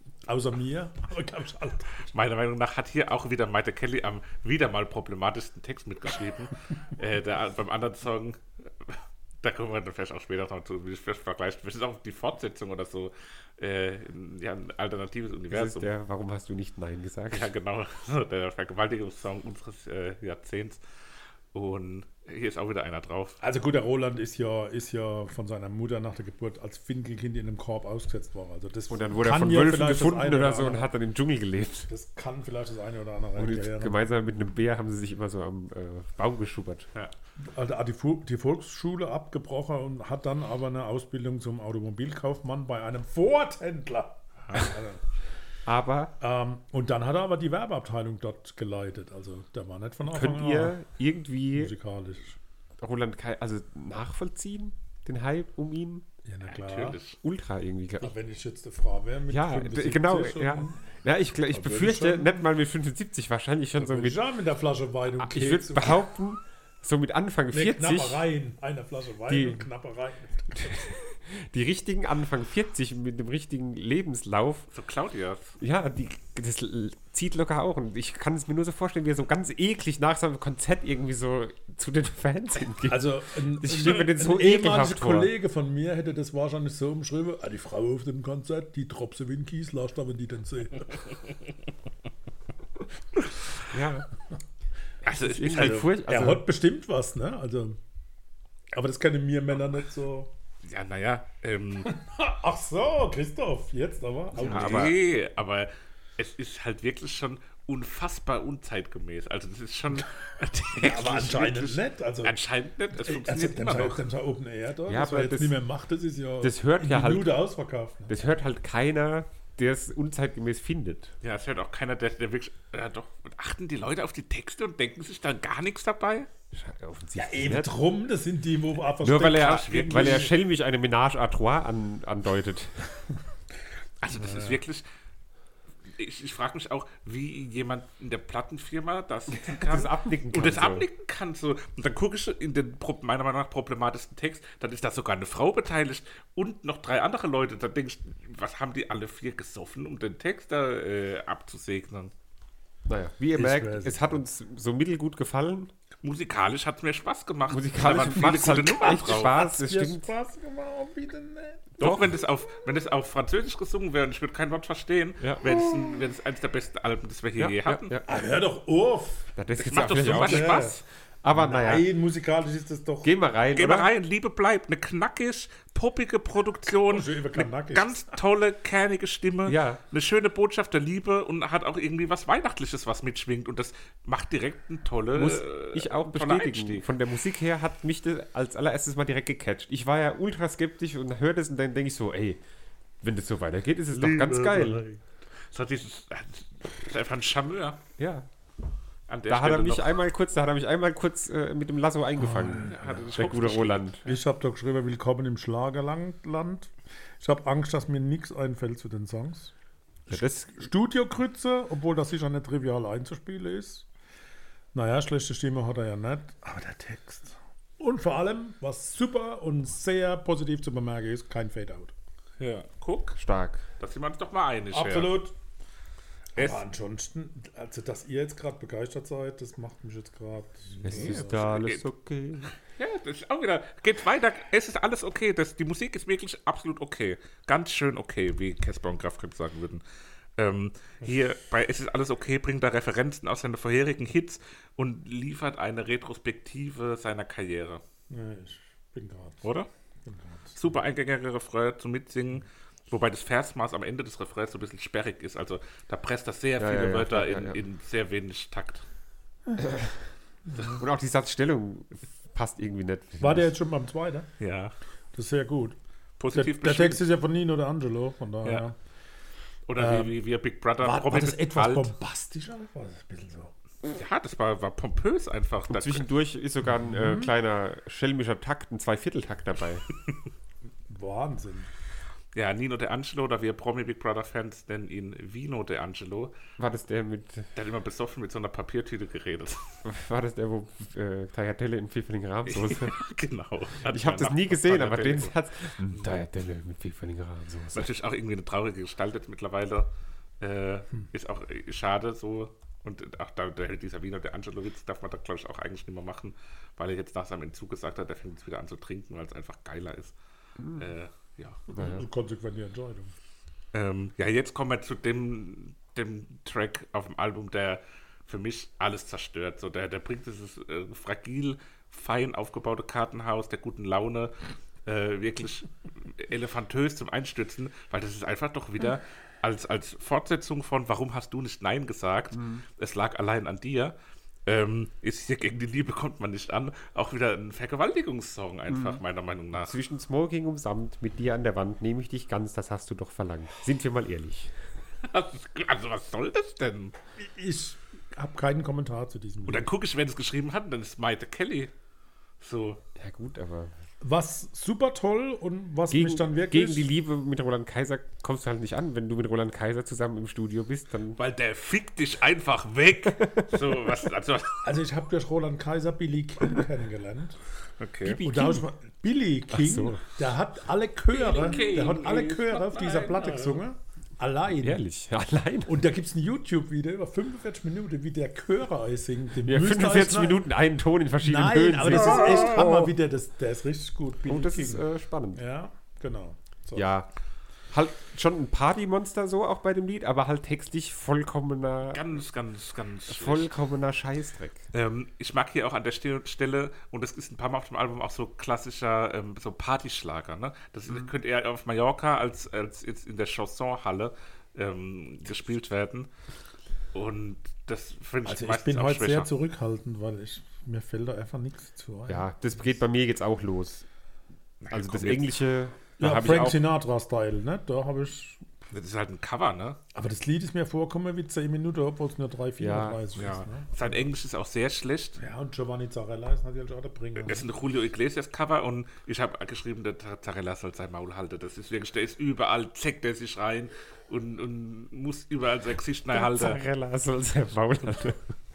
Außer mir. Aber glaub ich alle. Meiner Meinung nach hat hier auch wieder Maite Kelly am wieder mal problematischsten Text mitgeschrieben. äh, der, beim anderen Song, da kommen wir dann vielleicht auch später noch zu, wie ich vielleicht vergleiche. Vielleicht ist auch die Fortsetzung oder so äh, ein- ja, ein alternatives Das ist Universum. der, warum hast du nicht Nein gesagt? Ja, genau. So, Der Vergewaltigungssong unseres äh, Jahrzehnts. Und hier ist auch wieder einer drauf. Also gut, der Roland ist ja, ist ja von seiner Mutter nach der Geburt als Finkelkind in einem Korb ausgesetzt worden. Also das Und dann wurde kann er von ja Wölfen vielleicht das gefunden eine oder so andere- und hat dann im Dschungel gelebt. Das kann vielleicht das eine oder andere Und erklären. gemeinsam mit einem Bär haben sie sich immer so am äh, Baum geschubbert. Ja. Also hat die, Fu- die Volksschule abgebrochen und hat dann aber eine Ausbildung zum Automobilkaufmann bei einem Ford-Händler. Aber ähm, und dann hat er aber die Werbeabteilung dort geleitet. Also der war nicht von Anfang könnt ihr irgendwie musikalisch. Roland Kai also nachvollziehen? Den Hype um ihn? Ja, na klar. Natürlich. Ultra irgendwie, glaube Wenn ich jetzt eine Frau wäre mit Ja, d- 75 genau. und- Ja, ja ich, gl- ich Da würde ich befürchte, schon- nicht mal mit 75 wahrscheinlich schon so Würde mit. ich auch mit der Flasche Wein und Ich Keks würde und behaupten, so mit Anfang Nee, 40, Knappereien. Eine Flasche Wein Die- und Knappereien. die richtigen Anfang 40 mit dem richtigen Lebenslauf, So Claudias. Ja, die, das l- zieht locker auch. Und ich kann es mir nur so vorstellen, wie er so ganz eklig nach seinem Konzert irgendwie so zu den Fans hingeht. Also ein, Ich stell mir den so ehemaliger ekelhaft vor. Kollege von mir hätte das wahrscheinlich so umschrieben, ah, die Frau auf dem Konzert, die tropse wie ein Kieslasch, da, wenn die den sehen. Also ja. Also es ist Halt halt. furcht- er also- hat bestimmt was, ne? Also, aber das können mir Männer nicht so. Ja, naja. Ähm, Ach so, Christoph, jetzt aber. Ja, Au- aber, nee, aber es ist halt wirklich schon unfassbar unzeitgemäß. Also das ist schon aber anscheinend nicht. Also, Anscheinend nicht. Es also funktioniert dem immer sei, noch. dem sei Open Air dort, Ja, was aber er jetzt das- nicht mehr macht, das ist ja das hört ja halt- Minute ausverkauft. Ne? Das hört halt keiner, der es unzeitgemäß findet. Ja, es hört auch keiner, der, der wirklich. Ja, doch. Achten die Leute auf die Texte und denken sich dann gar nichts dabei? Sche- halt Offensichtlich. Eben nicht. drum, das sind die, wo einfach Nur weil er, Krass, wirklich. weil er schelmisch eine Ménage à trois an, andeutet. Also das ist wirklich. Ich, ich frage mich auch, wie jemand in der Plattenfirma das sitzen kann. Das abnicken kann, Und das so. abnicken kann. So. Und dann gucke ich in den pro- meiner Meinung nach problematischsten Text, dann ist da sogar eine Frau beteiligt und noch drei andere Leute. Dann denke ich, was haben die alle vier gesoffen, um den Text da äh, abzusegnen? Naja, wie ihr Ich merkt, weiß es hat uns so mittelgut gefallen. Also, Musikalisch hat es mir Spaß gemacht. Da waren Musikalisch viele macht es gute halt Nummern echt drauf. Spaß, das Ja, stimmt. Spaß gemacht, ne? bitte nicht. Doch, wenn das, auf, wenn das auf Französisch gesungen wäre und ich würde kein Wort verstehen, Ja. wäre es ein- wäre das eines der besten Alben, das wir hier Ja, je ja, hatten. ja. Ah, hör doch auf! Na, das, Das gibt's macht ja doch vielleicht super auch. Ja. Spaß. Aber naja, Nein, musikalisch ist das doch. gehen wir rein. Geh mal oder? rein, Liebe bleibt. Eine knackig, poppige Produktion. Oh, schön, über eine knackig. ganz tolle, kernige Stimme. Ja. Eine schöne Botschaft der Liebe und hat auch irgendwie was Weihnachtliches, was mitschwingt. Und das macht direkt eine tolle. muss äh, ich auch toller bestätigen. Einstieg. Von der Musik her hat mich das als allererstes mal direkt gecatcht. Ich war ja ultra skeptisch und hörte es und dann denke ich so, ey, wenn das so weitergeht, ist es doch ganz geil. Das, hat dieses, äh, das ist einfach ein Charmeur. Ja. An der Da hat er Stelle mich noch. einmal kurz, da hat er mich einmal kurz äh, mit dem Lasso eingefangen. hat er das der Hops gute Roland. Ich habe doch geschrieben, willkommen im Schlagerland. Ich habe Angst, dass mir nichts einfällt zu den Songs. Ja, das, Studio-Krütze, obwohl das sicher nicht trivial einzuspielen ist. Naja, schlechte Stimme hat er ja nicht, aber der Text. Und vor allem, was super und sehr positiv zu bemerken ist, kein Fade-Out. Ja, guck, stark. da sind wir uns doch mal einig. Absolut. Ja. Es, Aber ansonsten, also dass ihr jetzt gerade begeistert seid, das macht mich jetzt gerade. Es ist alles okay. ja, das ist auch wieder. Geht weiter. Es ist alles okay. Das, die Musik ist wirklich absolut okay. Ganz schön okay, wie Casper und Grafkrieg sagen würden. Ähm, hier bei Es ist alles okay bringt er Referenzen aus seinen vorherigen Hits und liefert eine Retrospektive seiner Karriere. Nee, ich bin gerade. Oder? Super eingängiger Refrain zum Mitsingen. Wobei das Versmaß am Ende des Refrains so ein bisschen sperrig ist. Also da presst das sehr Ja, viele ja, ja, Wörter ja, in, ja. in sehr wenig Takt. Und auch die Satzstellung passt irgendwie nicht. War der jetzt schon beim zweiten? Ja. Das ist sehr gut. Der, Positiv der bestimmt. Text ist ja von Nino de Angelo, von daher. Ja. Oder Ähm, wie, wie wir Big Brother War, war Robin das mit etwas Alt- bombastisch auch? War das ein bisschen so? Ja, das war, war pompös einfach. Da, Zwischendurch ist sogar ein Mhm. äh, kleiner schelmischer Takt, ein Zweivierteltakt dabei. Wahnsinn. ja, Nino De Angelo oder wir Promi Big Brother Fans nennen ihn Vino De Angelo. War das der mit, Der hat immer besoffen mit so einer Papiertüte geredet. war das der, wo äh, Tagliatelle in pfifferlinger Rahmsoße? genau. Ich habe das nie gesehen, aber den hat Satz. Tagliatelle mit pfifferlinger Rahmsoße. natürlich auch irgendwie eine traurige Gestalt jetzt mittlerweile. Hm. Äh, Ist auch äh, schade so. Und auch da, der, dieser Wiener, der Angelo Witz, darf man da, glaube ich, auch eigentlich nicht mehr machen, weil er jetzt nach seinem Entzug gesagt hat, er fängt jetzt wieder an zu trinken, weil es einfach geiler ist. Hm. Äh, ja. Eine Also, konsequente Entscheidung. Ähm, ja, jetzt kommen wir zu dem, dem Track auf dem Album, der für mich alles zerstört. So, der, der bringt dieses äh, fragil, fein aufgebaute Kartenhaus der guten Laune äh, wirklich elefantös zum Einstürzen, weil das ist einfach doch wieder als, als Fortsetzung von Warum hast du nicht Nein gesagt? Es lag allein an dir. Ähm, ist hier gegen die Liebe kommt man nicht an. Auch wieder ein Vergewaltigungssong, einfach, meiner Meinung nach. Zwischen Smoking und Samt, mit dir an der Wand, nehme ich dich ganz, das hast du doch verlangt. Sind wir mal ehrlich. Also, was soll das denn? Ich habe keinen Kommentar zu diesem Und Lied. dann gucke ich, wer das geschrieben hat, und dann ist Maite Kelly. So, Ja, gut, aber. Was super toll und was Gegen, mich dann wirklich. gegen die Liebe mit Roland Kaiser kommst du halt nicht an. Wenn du mit Roland Kaiser zusammen im Studio bist, dann. weil der fickt dich einfach weg. so, was, also, also, ich habe durch Roland Kaiser Billy King kennengelernt. okay. Und da hab ich mal, Billy King, so. der hat alle Chöre, Billy der hat King alle ist Chöre auf dieser allein, Platte ja. gesungen. Allein. Ehrlich, allein. Und da gibt es ein YouTube-Video über 45 Minuten, wie der Chöre euch singt. Den Ja, müsst ihr euch 45 mal- Minuten einen Ton in verschiedenen Nein, Höhen. aber das ist echt Hammer, wie der das. Der ist richtig gut. Billy Und Oh. das King. ist äh, spannend. ja, genau. So. Ja. Halt schon ein Partymonster so auch bei dem Lied, aber halt textlich vollkommener, Ganz, ganz, ganz. schlecht. vollkommener Scheißdreck. Ähm, ich mag hier auch an der Stil- Stelle, und das ist ein paar Mal auf dem Album auch so klassischer ähm, so Partyschlager. Ne? Das Mhm. könnte eher auf Mallorca als, als jetzt in der Chansonhalle ähm, gespielt werden. Und das finde ich Also ich meistens bin auch heute sehr schwächer. zurückhaltend, weil ich mir fällt da einfach nichts zu ein. Ja, das geht bei mir jetzt auch los. Also komm, das jetzt- Englische, da Ja, habe ich Frank auch. Sinatra-Style, ne? Da habe ich. Das ist halt ein Cover, ne? Aber das Lied ist mir vorkommen wie 10 Minuten, obwohl es nur 3, 4 Ja, Ja. ist. Ne? Sein Englisch ist auch sehr schlecht. Ja, und Giovanni Zarella ist natürlich auch der Bringer. Das ist ein Julio Iglesias Cover und ich habe geschrieben, der Tar- Tarella soll sein Maul halten. Das ist wirklich, der ist überall, zeckt er sich rein und, und muss überall sein Gesicht neu halten. Zarella soll sein Maul halten.